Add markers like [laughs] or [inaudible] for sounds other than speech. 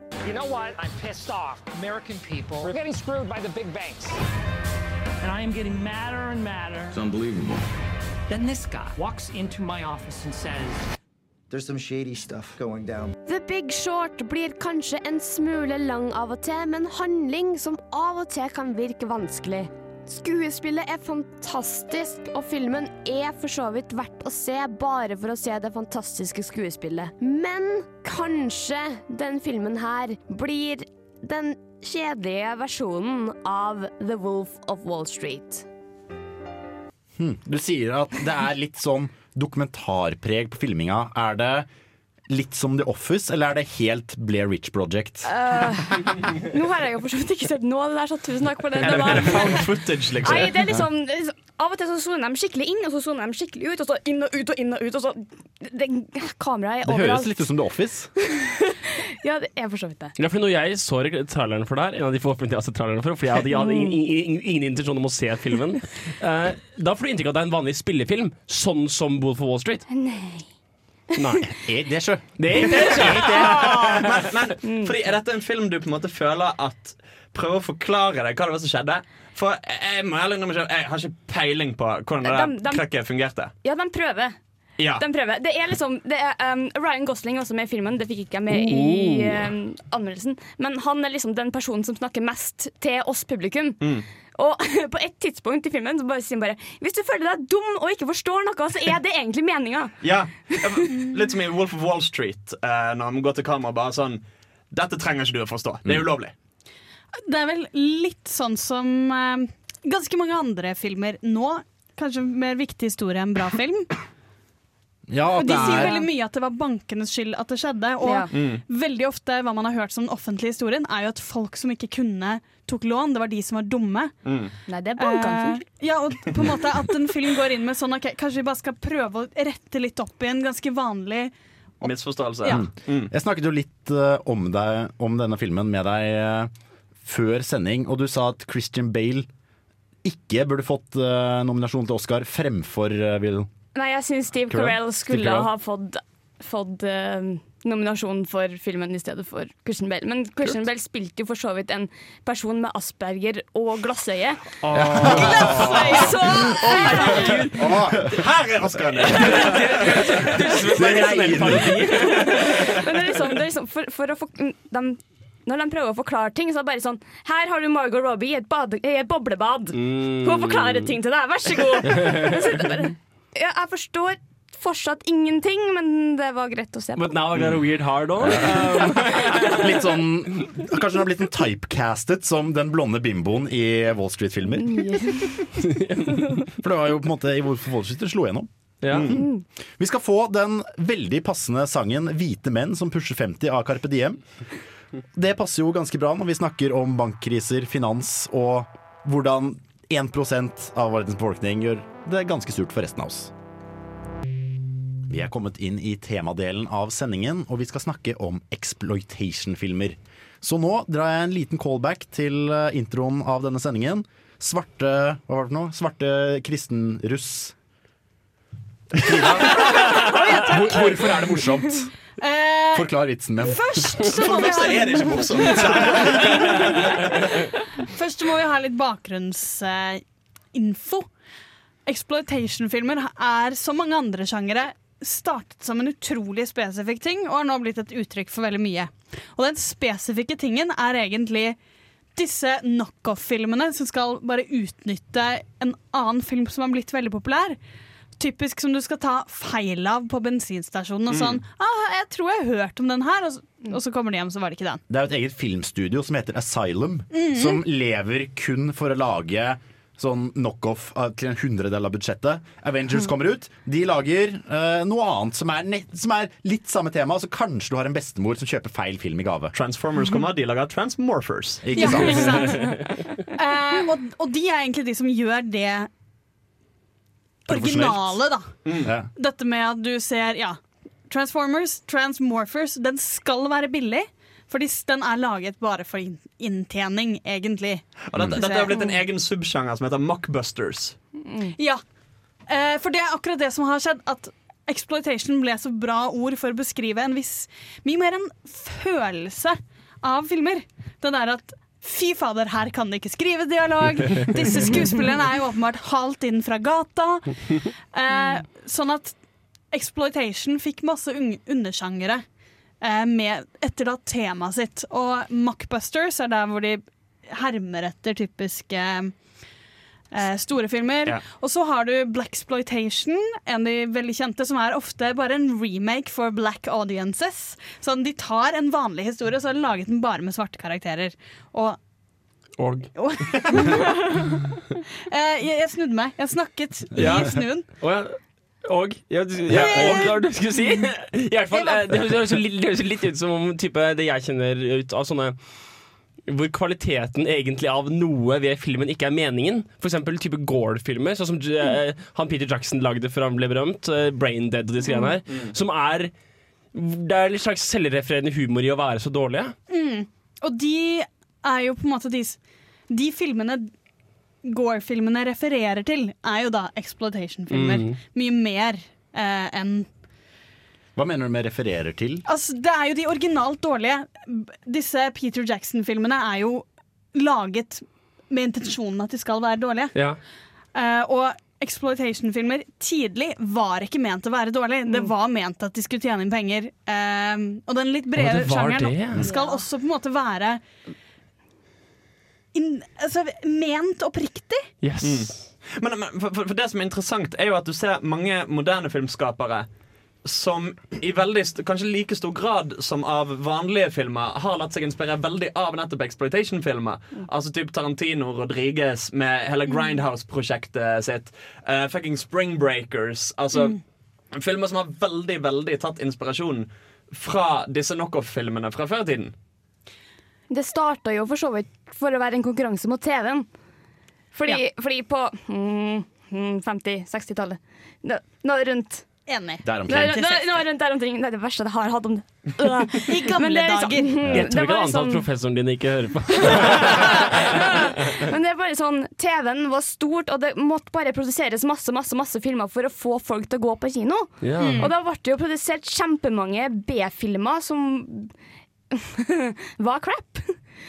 You know what? I'm pissed off. American people are getting screwed by the big banks. And I am getting madder and madder. It's unbelievable. Then this guy walks into my office and says, There's some shady stuff going down. The Big Short blir kanskje en smule lang av og til, med en handling som av og til kan virke vanskelig. Skuespillet er fantastisk, og filmen er for så vidt verdt å se bare for å se det fantastiske skuespillet. Men kanskje den filmen her blir den kjedelige versjonen av The Wolf of Wall Street. Hmm. Du sier at det er litt sånn dokumentarpreg på filminga. Er det litt som The Office, eller er det helt Blair Witch Project? Uh, nå har jeg jo for så vidt ikke sett noe av det der, så tusen takk for det. Det, var- footage, liksom? Nei, det er liksom, det er liksom Av og til så soner de skikkelig inn, og så soner de skikkelig ut, og så inn og ut og inn og ut, og så det, Kameraet er Det høres litt ut som The Office. [laughs] Ja, det er for så vidt det. Ja, for når jeg så re- traileren for det her, en av de få jeg har sett traileren for, fordi jeg hadde, jeg hadde ingen, ingen, ingen intensjon om å se filmen, uh, da får du inntrykk av at det er en vanlig spillefilm, sånn som Wolf of Wall Street. Nei. Nei. Er det sjø? Det er ikke det. men, men fordi er dette en film du på en måte føler at Prøver å forklare deg hva det var som skjedde? For jeg, jeg jeg har ikke peiling på hvordan det de, der krøkket fungerte. Ja, de prøver. Ja. De prøver. Det er liksom det er, um, Ryan Gosling er også med i filmen, det fikk ikke jeg med i um, anmeldelsen. Men han er liksom den personen som snakker mest til oss publikum. Mm. Og [laughs] på et tidspunkt i filmen så bare sier han bare Hvis du føler deg dum og ikke forstår noe, så er det egentlig meninga. Ja, Litt som i Wolf of Wall Street, eh, når han går til kamera bare sånn Dette trenger ikke du å forstå. Det er ulovlig. Det er vel litt sånn som eh, ganske mange andre filmer nå. Kanskje mer viktig historie enn bra film. Ja, Og de sier er veldig mye at det var bankenes skyld at det skjedde. Og Ja. Mm. veldig ofte hva man har hørt som den offentlige historien, er jo at folk som ikke kunne, tok lån. Det var de som var dumme. Nei, det er bankene Eh, ja, og på en måte at en film går inn med sånn ok, Kanskje vi bare skal prøve å rette litt opp i en ganske vanlig Misforståelse. Ja. Mm. Jeg snakket jo litt eh, om, deg, om denne filmen med deg eh, før sending, og du sa at Christian Bale ikke burde fått eh, nominasjon til Oscar fremfor uh, Will. Nei, jeg syns Steve Carell? skulle Steve ha fått, fått uh, nominasjon for filmen i stedet for Christian Bale. Men Christian Bale spilte jo for så vidt en person med asperger og glassøye. [laughs] Glassøye! Så Her er [laughs] Oscarene! Men det er liksom, det er liksom for, for å få de, Når de prøver å forklare ting, så er det bare sånn Her har du Margot Robbie i et, bade, i et boblebad. Hun forklarer ting til deg, vær så god. [laughs] Så det bare, ja, jeg forstår fortsatt ingenting, men det var greit å se på. But now I got a weird hard on. [laughs] Litt sånn Kanskje hun har blitt en typecastet som den blonde bimboen i Wall Street-filmer. [laughs] For det var jo på en måte i Hvorfor Wall Street slo gjennom. Ja. Mm. Vi skal få den veldig passende sangen 'Hvite menn som pusher 50' av Carpe Diem. Det passer jo ganske bra når vi snakker om bankkriser, finans og hvordan 1% av verdens befolkning gjør det ganske surt for resten av oss. Vi er kommet inn i temadelen av sendingen, og vi skal snakke om exploitation-filmer. Så nå drar jeg en liten callback til eh, introen av denne sendingen. Svarte Hva var det for noe? Svarte kristenruss. Hvor, hvorfor er det morsomt? Eh, Forklar vitsen min. Først så må vi ha er det ikke morsomt. Først må vi ha litt bakgrunnsinfo. Exploitation-filmer er som mange andre sjangere startet som en utrolig spesifikk ting og har nå blitt et uttrykk for veldig mye. Og den spesifikke tingen er egentlig disse knockoff-filmene som skal bare utnytte en annen film som har blitt veldig populær. Typisk som du skal ta feil av på bensinstasjonen. Og sånn, ah, 'Jeg tror jeg har hørt om den her', og så, og så kommer de hjem, så var det ikke den. Det er jo et eget filmstudio som heter Asylum, mm. som lever kun for å lage sånn knockoff av- til en hundredel av budsjettet. Avengers kommer ut. De lager uh, noe annet som er, nett, som er litt samme tema. Altså Kanskje du har en bestemor som kjøper feil film i gave. Transformers kommer, de lager Transmorphers. Ikke Ja, sant? ikke sant? uh, [laughs] og, og de er egentlig de som gjør det originale, da. Ja. Dette med at du ser ja, Transformers, Transmorphers, den skal være billig. Fordi den er laget bare for inntjening, egentlig. Og dette, dette har blitt en egen subsjanger som heter mockbusters. Ja. Eh, for det er akkurat det som har skjedd. At exploitation ble så bra ord for å beskrive en viss Mye mer en følelse av filmer. Det der at Fy fader, her kan de ikke skrive dialog. Disse skuespillerne er jo åpenbart halt inn fra gata. Eh, sånn at exploitation fikk masse un undersjangere eh, med, etter da temaet sitt. Og Mockbusters er der hvor de hermer etter typiske eh, store filmer. Ja. Og så har du Blaxploitation, en av de veldig kjente, som er ofte bare en remake for black audiences. Sånn, de tar en vanlig historie og så har de laget den bare med svarte karakterer. Og Og [laughs] eh, jeg, jeg snudde meg. Jeg snakket Ja. i snuen. [laughs] Å ja. Og ja, ja, og hva du skulle si? [laughs] I hvert fall, eh, Det høres- litt, ut som om type, det jeg kjenner ut av sånne hvor kvaliteten egentlig av noe ved filmen ikke er meningen. For eksempel type Gore-filmer, sånn som mm. han Peter Jackson lagde før han ble berømt. eh, Brain Dead og disse greiene her. Mm. Som er Det er litt slags selvrefererende humor i å være så dårlige. Mm. Og de er jo på en måte de, de filmene Gore-filmene refererer til, er jo da exploitation-filmer. Mm. Mye mer eh, enn Hva mener du med refererer til? Altså, det er jo de originalt dårlige. Disse Peter Jackson-filmene er jo laget med intensjonen at de skal være dårlige. Ja. Uh, og exploitation-filmer tidlig var ikke ment å være dårlig. Det var ment at de skulle tjene inn penger. Eh, og den litt brede det sjangeren det. skal også på en måte være in, altså, ment oppriktig. Men, men for, for, for det som er interessant, er jo at du ser mange moderne filmskapere som i veldig, kanskje like stor grad som av vanlige filmer har latt seg inspirere veldig av nettopp exploitation-filmer. Altså typ Tarantino, Rodriguez med hele Grindhouse-prosjektet sitt. Uh, fucking Spring Breakers. Altså filmer som har veldig, veldig tatt inspirasjon fra disse knockoff-filmene fra før i tiden. Det starta jo for så vidt for å være en konkurranse mot TV-en. Fordi, fordi på mm, mm, 50-60-tallet Nå nå rundt Enig. Der rundt der omkring. Det er det verste jeg har hatt om det. [laughs] I gamle det er liksom- dager. mm, Jeg tror ikke annet sånn... at liksom- professoren din ikke hører på. [laughs] Men det er bare sånn TV-en var stort, og det måtte bare produseres masse masse, masse filmer for å få folk til å gå på kino. Ja. Mm. Og da ble det jo produsert kjempemange B-filmer som [laughs] var crap.